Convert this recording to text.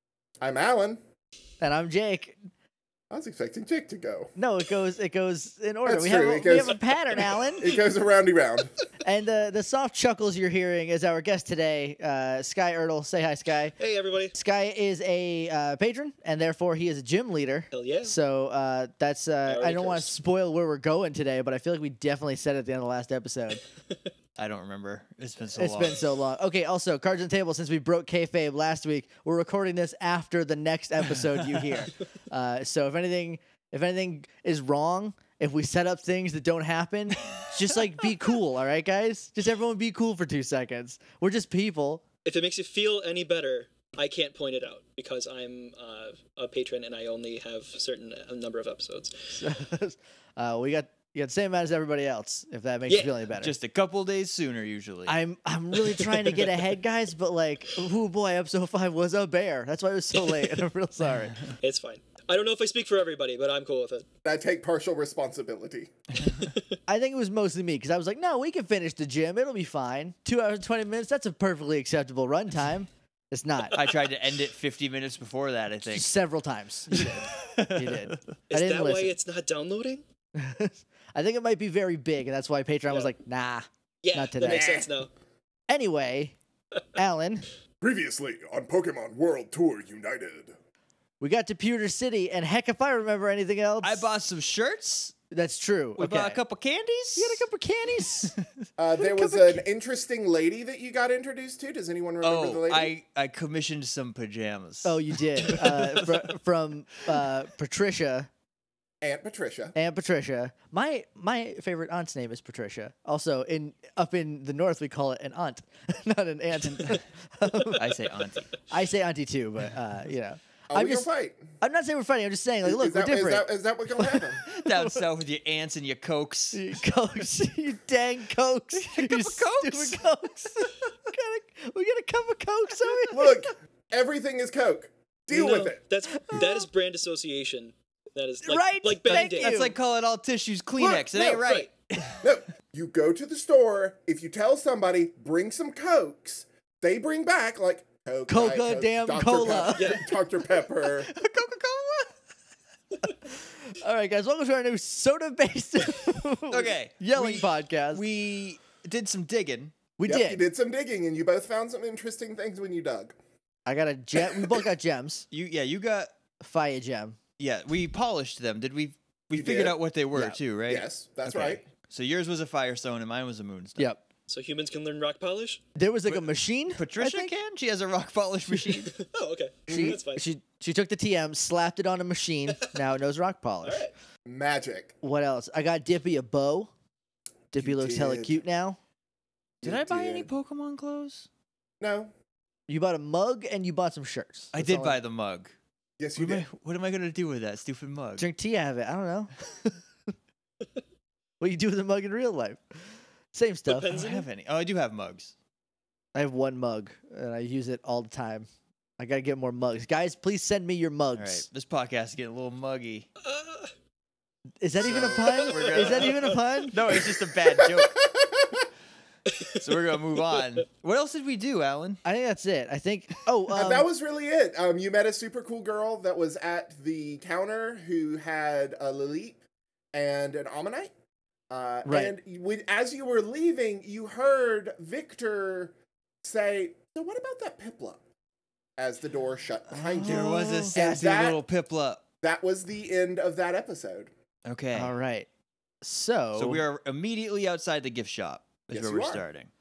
I'm Alan. And I'm Jake. I was expecting Jake to go. No, it goes it goes in order. That's we true, have a, it we goes- have a pattern, Alan. It goes roundy round. and uh, the soft chuckles you're hearing is our guest today, uh, Sky Ertle. Say hi, Sky. Hey everybody! Sky is a uh, patron, and therefore he is a gym leader. Hell yeah! So uh, that's uh, I already don't want to cursed. spoil where we're going today, but I feel like we definitely said it at the end of the last episode. I don't remember. It's been so long. It's been so long. Okay. Also, cards on the table. Since we broke kayfabe last week, we're recording this after the next episode you hear. Uh, so if anything, if anything is wrong, if we set up things that don't happen, just like be cool. All right, guys. Just everyone be cool for two seconds. We're just people. If it makes you feel any better, I can't point it out because I'm uh, a patron and I only have certain a number of episodes. uh, we got you got the same amount as everybody else. If that makes you Yeah, feel any better. Just a couple days sooner, usually. I'm I'm really trying to get ahead, guys, but like, oh boy, episode five was a bear. That's why it was so late, and I'm real sorry. It's fine. I don't know if I speak for everybody, but I'm cool with it. I take partial responsibility. I think it was mostly me because I was like, no, we can finish the gym. It'll be fine. Two hours and twenty minutes. That's a perfectly acceptable runtime. It's not. I tried to end it 50 minutes before that, I think. Several times. You did. You did. I Is didn't that why listen. it's not downloading? I think it might be very big, and that's why Patreon was Yeah. like, nah. Yeah, Not that makes today. sense now. Anyway, Alan, Previously on Pokemon World Tour United. we got to Pewter City, and heck, if I remember anything else, I bought some shirts. That's true. We bought a Okay. couple candies. You got a couple candies. Uh, there was an interesting lady that you got introduced to. Does anyone remember the Oh, lady? I, I commissioned some pajamas. eh? Oh, you did. Uh, fr- from uh, Patricia Aunt Patricia. and Patricia. My my favorite aunt's name is Patricia. Also, in up in the north, we call it an aunt, not an aunt. Um, I say auntie. I say auntie too, but uh, you know, Oh, I'm we just. gonna fight. I'm not saying we're fighting. I'm just saying, like, look, is, that, we're is, different. that, is that what's gonna happen? Down south with your aunts and your cokes. You cokes, you dang cokes, you cup of Cokes. stupid cokes. we, got a, we got a cup of cokes over here. Look, everything is Coke. Deal No, with it. That's that is brand association. That is like, Right, Like thank Band-Aid. you. That's like calling all tissues Kleenex. it no, ain't right. right. No, you go to the store. If you tell somebody, bring some Cokes, they bring back like Coke, Diet Coca Coke, damn Dr. cola. Pepper, Dr. Pepper. Coca Cola. All right, guys, welcome to our new soda based Okay, yelling we- podcast. We, We did some digging. Yep, did. You did some digging, and you both found some interesting things when you dug. I got a gem. We both got gems. You Yeah, you got. Fire gem. Yeah, we polished them. Did we? We You figured did. out what they were, Yeah. too, right? Yes, that's Okay. right. So yours was a firestone and mine was a moonstone. Yep. So humans can learn rock polish. There was like a machine. I Patricia think. can? She has a rock polish machine. Oh, okay. She, That's fine. she she took the TM, slapped it on a machine. now it knows rock polish. All right. Magic. What else? I got Dippy a bow. Dippy You looks hella did. cute now. Did You I buy any did. Pokemon clothes? No. You bought a mug and you bought some shirts. I That's did all buy the mug. Yes, you What am, did. I, what am I gonna do with that stupid mug? Drink tea out of it. I don't know. what you do with a mug in real life? Same stuff. I Depends. don't have any. Oh, I do have mugs. I have one mug and I use it all the time. I gotta get more mugs, guys. Please send me your All right, mugs. this podcast is getting a little muggy. Uh, Is that even a So- pun? We're Is that gonna- even a pun? No, it's just a bad joke. so we're gonna move on. What else did we do, Alan? I think that's it. I think. Oh, Uh, um, that was really it. Um, you met a super cool girl that was at the counter who had a Lilith and an Ammonite. Uh, Right. And you- when, as you were leaving, you heard Victor say, So, what about that Piplup? As the door shut behind There you. was Oh. a sassy that- little piplup. That was the end of that episode. Okay. all right. So, So we are immediately outside the gift shop. Is Yes, where you we're are. starting.